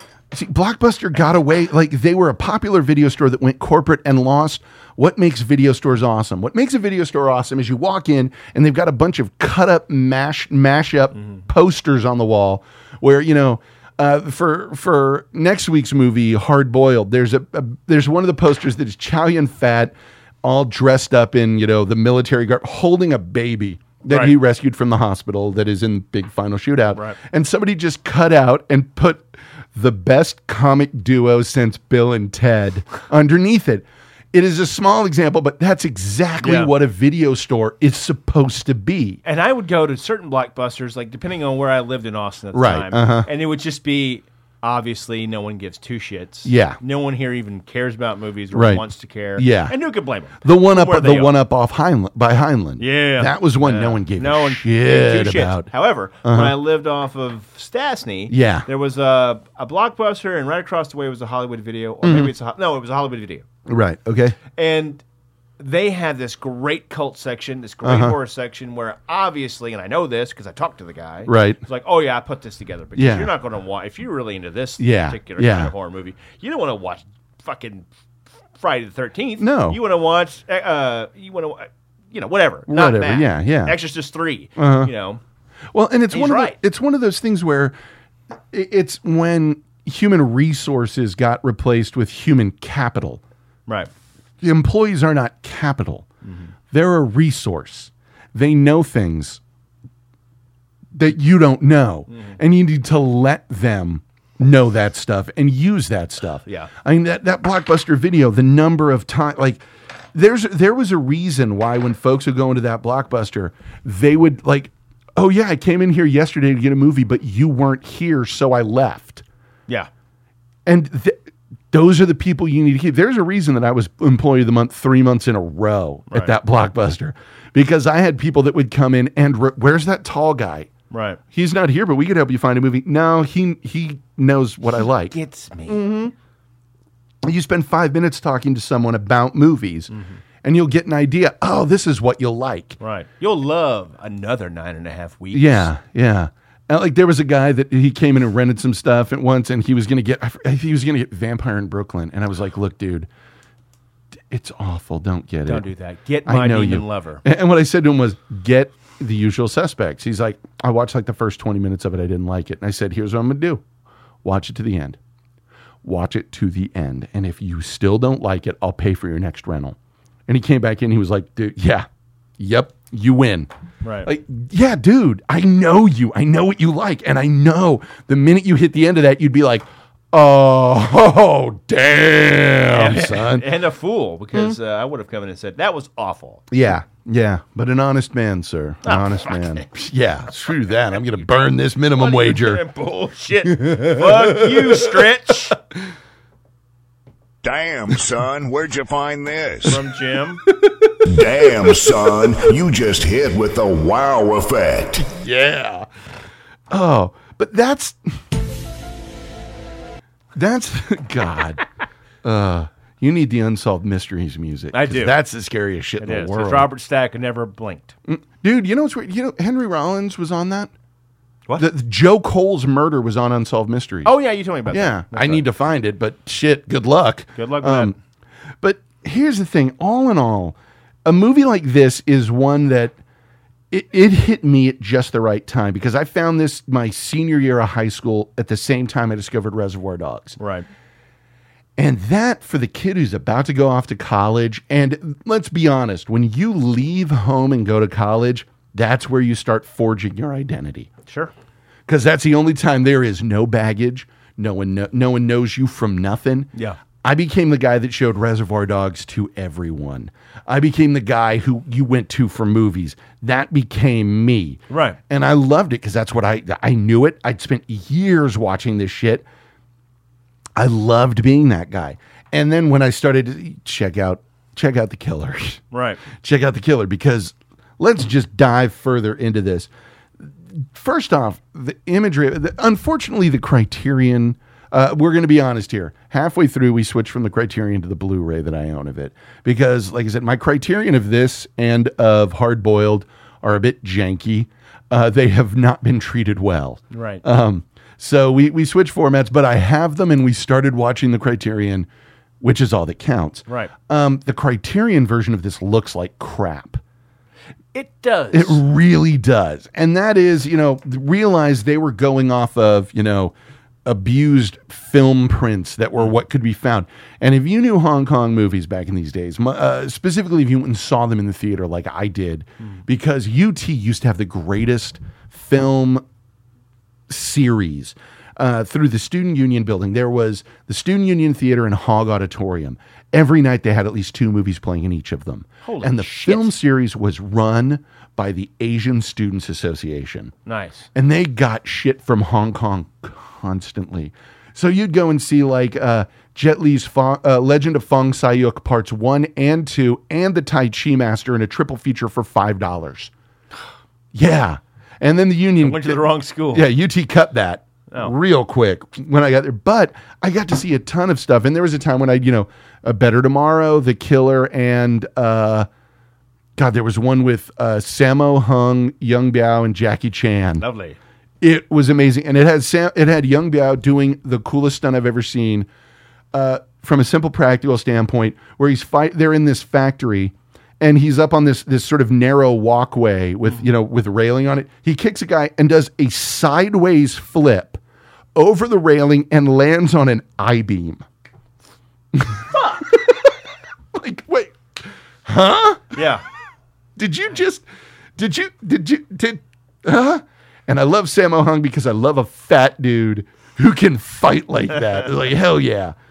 see, Blockbuster got away, like they were a popular video store that went corporate and lost. What makes video stores awesome? What makes a video store awesome is you walk in and they've got a bunch of cut up, mash, mash up posters on the wall where, you know, uh, for for next week's movie, Hard Boiled, there's a, a there's one of the posters that is Chow Yun Fat, all dressed up in you know the military garb, holding a baby that he Right. rescued from the hospital that is in Big Final Shootout, Right. and somebody just cut out and put the best comic duo since Bill and Ted underneath it. It is a small example, but that's exactly Yeah. what a video store is supposed to be. And I would go to certain blockbusters, like depending on where I lived in Austin at the Right, time, uh-huh. and it would just be obviously no one gives two shits. Yeah. no one here even cares about movies or Right. wants to care. Yeah. and who can blame them? The one up, Where the they one are. up off Heinle- by Heinlein. Yeah, that was one Yeah. no one gave no a one shit gave two shits. about. Uh-huh. However, when I lived off of Stasny, Yeah. there was a, a blockbuster, and right across the way was a Hollywood Video, Mm-hmm. or maybe it's a, Ho- no, it was a Hollywood Video, Right? Okay. and they had this great cult section, this great Uh-huh. horror section, where obviously, and I know this because I talked to the guy. Right. It's like, oh yeah, I put this together because Yeah. you're not going to watch if you're really into this Yeah, particular yeah. kind of horror movie. You don't want to watch fucking Friday the Thirteenth. No. you want to watch. uh, Uh, you want to. You know, whatever. Whatever, Not that. yeah, yeah. Uh-huh. Exorcist 3 You know, Well, and it's He's one of right. the, it's one of those things where i- it's when human resources got replaced with human capital. right? The employees are not capital; they're a resource. They know things that you don't know, and you need to let them know that stuff and use that stuff. Yeah. I mean that that blockbuster video, the number of time like there's there was a reason why when folks would go into that blockbuster, they would like oh yeah, I came in here yesterday to get a movie, but you weren't here, so I left. Yeah. And th- those are the people you need to keep. There's a reason that I was employee of the month three months in a row at Right. that blockbuster because I had people that would come in and re- where's that tall guy? Right. He's not here, but we could help you find a movie. No, he he knows what I like. Mm-hmm. Gets me. You spend five minutes talking to someone about movies, and you'll get an idea. Oh, this is what you'll like. Mm-hmm. Right. You'll love another nine and a half weeks. Yeah, yeah. And, like there was a guy that he came in and rented some stuff at once, and he was gonna get I f- he was gonna get Vampire in Brooklyn, and I was like, look, dude, d- it's awful. Don't get it. Don't do that. Get I my know demon you. lover. A- And what I said to him was, get the usual suspects. He's like, I watched like the first twenty minutes of it. I didn't like it, and I said, here's what I'm gonna do: watch it to the end. Watch it to the end, and if you still don't like it, I'll pay for your next rental. And he came back in. He was like, dude, yeah, yep, you win. Right. Like, yeah, dude, I know you. I know what you like. And I know the minute you hit the end of that, you'd be like, oh, damn, son. and a fool because uh, I would have come in and said that was awful. Yeah, yeah. But an honest man, sir. An Oh, honest man. Yeah, screw that. I'm going to burn this minimum wager. Bullshit. Fuck you, Stretch Damn, son, where'd you find this? from Jim. Damn, son, you just hit with the wow effect. Yeah. Oh, but that's. That's. God. Uh, you need the unsolved mysteries music. I 'cause do. That's the scariest shit It in is. the world. Because Robert Stack never blinked. Dude, you know what's weird? You know, Henry Rollins was on that. What? The, the Joe Cole's murder was on Unsolved Mysteries. oh yeah, you told me about yeah. that. I need to find it, but shit, good luck. Um, Good luck with But here's the thing all in all, a movie like this is one that it, it hit me at just the right time because I found this my senior year of high school at the same time I discovered Reservoir Dogs. Right. And that for the kid who's about to go off to college. And let's be honest, when you leave home and go to college, that's where you start forging your identity. Sure. Because that's the only time there is no baggage. No one, kno- no one knows you from nothing. Yeah. I became the guy that showed Reservoir Dogs to everyone. I became the guy who you went to for movies. That became me. Right. And I loved it because that's what I I knew it. I'd spent years watching this shit. I loved being that guy. And then when I started to check out check out the killers Right. check out the killer because let's just dive further into this. First off, the imagery. The, unfortunately, the Criterion. Uh, we're going to be honest here. Halfway through, we switched from the Criterion to the Blu-ray that I own of it because, like I said, my Criterion of this and of Hard Boiled are a bit janky. Uh, they have not been treated well. Right. Um, so we we switched formats, but I have them, and we started watching the Criterion, which is all that counts. Right. Um, the Criterion version of this looks like crap. It does. It really does. And that is, you know, realize they were going off of, you know, abused film prints that were what could be found. And if you knew Hong Kong movies back in these days, mu- uh, specifically if you went and saw them in the theater like I did, because UT used to have the greatest film series uh, through the student union building. There was the student union theater and Hog Auditorium. Every night they had at least two movies playing in each of them. and the film series was run by the Asian Students Association. nice. And they got shit from Hong Kong constantly. So you'd go and see like uh, Jet Li's Fo- uh, Legend of Fong Sayuk parts one and two and the Tai Chi Master in a triple feature for $5. Yeah. And then the union Went to the wrong school. Oh. yeah, UT cut that real quick when I got there. But I got to see a ton of stuff. And there was a time when I, you know, a Better Tomorrow, The Killer, and uh, God, there was one with uh, Sammo Hung, Young Biao, and Jackie Chan. Lovely. It was amazing, and it had Sam, it had Young Biao doing the coolest stunt I've ever seen. Uh, from a simple practical standpoint, where he's fight, they're in this factory, and he's up on this this sort of narrow walkway with you know with railing on it. He kicks a guy and does a sideways flip over the railing and lands on an I beam. like, wait, Yeah. did you just did you did you did huh? And I love Sammo Hung because I love a fat dude who can fight like that. It's like hell yeah.